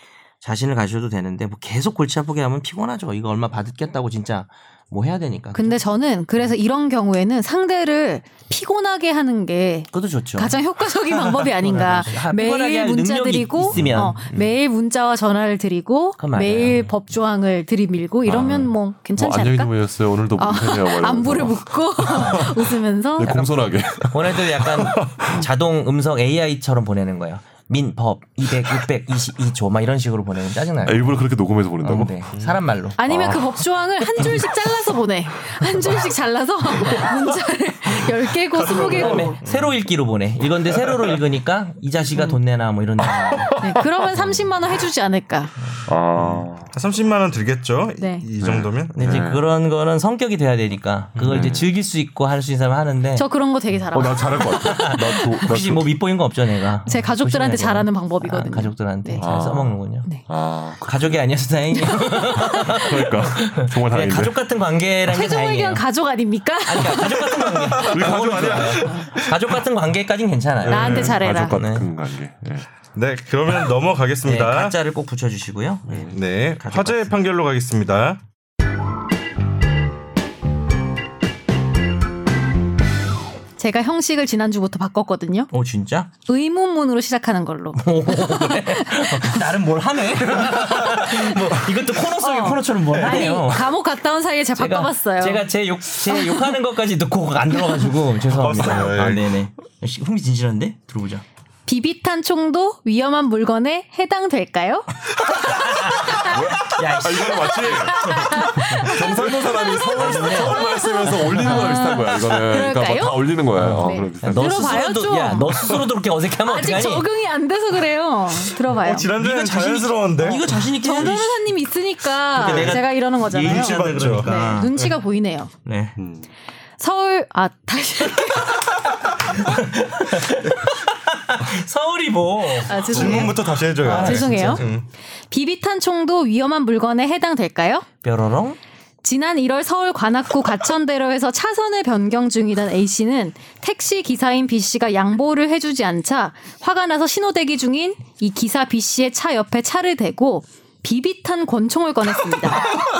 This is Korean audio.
자신을 가셔도 되는데 뭐 계속 골치 아프게 하면 피곤하죠. 이거 얼마 받겠다고 진짜 뭐 해야 되니까. 근데 저는 그래서 이런 경우에는 상대를 피곤하게 하는 게 그것도 좋죠. 가장 효과적인 방법이 아닌가. 아, 그렇죠. 피곤하게 매일 할 문자 능력이 드리고, 있으면. 음. 어, 매일 문자와 전화를 드리고, 그건 맞아요. 아. 매일 법 조항을 들이밀고 이러면 뭐 뭐 괜찮지 안녕히 않을까? 아, 주무셨어요. 오늘도 못하네요. 뭐 네, 안부를 묻고 네. 웃으면서 공손하게. 보내들 약간 자동 음성 AI처럼 보내는 거예요. 민법 200, 622조 막 이런 식으로 보내면 짜증나요. 아, 일부러 그렇게 녹음해서 어, 보낸다고? 네. 사람 말로. 아니면 그 법조항을 한 줄씩 잘라서 보내. 한 줄씩 잘라서 문자를 10개고 20개고. 그다음에 세로 읽기로 보내. 읽었는데 세로로 읽으니까 이 자식아 돈 내나 뭐 음. 이런. 네, 그러면 30만 원 해주지 않을까. 아. 30만 원 들겠죠? 이- 네. 이 정도면? 근데 이제 그런 거는 성격이 돼야 되니까 그걸 네. 이제 즐길 수 있고 할 수 있는 사람 하는데 저 그런 거 되게 어, 잘하고. 나 잘할 것 같아. 나 조, 나 혹시 조. 뭐 밉보인 거 없죠, 내가? 제 가족들한테 조심해야 잘하는 돼요. 방법이거든요. 아, 가족들한테 네. 잘 써먹는군요. 네. 아, 가족이 아니어서 다행이에요. 그러니까. 그냥 정말 다행인데. 네, 가족 같은 관계라는 게 최종 다행이에요. 의견 가족 아닙니까? 아니, 그러니까 가족 같은 관계. 우리 가족 아니야? 가족 같은 관계까진 괜찮아요. 나한테 잘해라. 가족 같은 네. 관계. 예. 네, 그러면 네, 넘어가겠습니다. 가짜를 꼭 붙여주시고요. 네. 네, 가족 화제의 같은. 판결로 가겠습니다. 제가 형식을 지난주부터 바꿨거든요. 오 어, 진짜? 의문문으로 시작하는 걸로. 나름 뭘 하네. 뭐 이것도 코너 속의 어. 코너처럼 뭘 아니 하네요. 감옥 갔다 온 사이에 제가 바꿔봤어요. 제가 제 욕 제 욕하는 것까지 넣고 안 들어가지고 죄송합니다. 바꿨어요, 예. 아, 네네. 역시 흥미진진한데 들어보자. 비비탄 총도 위험한 물건에 해당될까요? 야, 아, 이거는 마치 경상도 사람이 아, 서울, 어, 서울말 쓰면서 올리는 거랑 비슷한 거야, 이거는. 그러니까 그럴까요? 막다 올리는 거야. 어, 네. 그런 야, 비슷한 너 들어봐요, 스스로도 좀. 야너 스스로도 그렇게 어색하면 아직 어떡하니? 적응이 안 돼서 그래요. 들어봐요. 지난주에는 자신 있- 자연스러운데. 이거 자신 있게 정 해야지. 변호사님이 있으니까 그러니까 예. 내가 제가 이러는 거잖아요. 눈치 네, 봤죠. 음. 그러니까. 눈치가 보이네요. 네. 서울 아 다시 서울이 아, 뭐? 아 죄송해요. 질문부터 다시 해줘요. 네. 죄송해요. 음. 비비탄 총도 위험한 물건에 해당될까요? 뾰로롱. 지난 1월 서울 관악구 과천대로에서 차선을 변경 중이던 A 씨는 택시 기사인 B 씨가 양보를 해주지 않자 화가 나서 신호대기 중인 이 기사 B 씨의 차 옆에 차를 대고 비비탄 권총을 꺼냈습니다.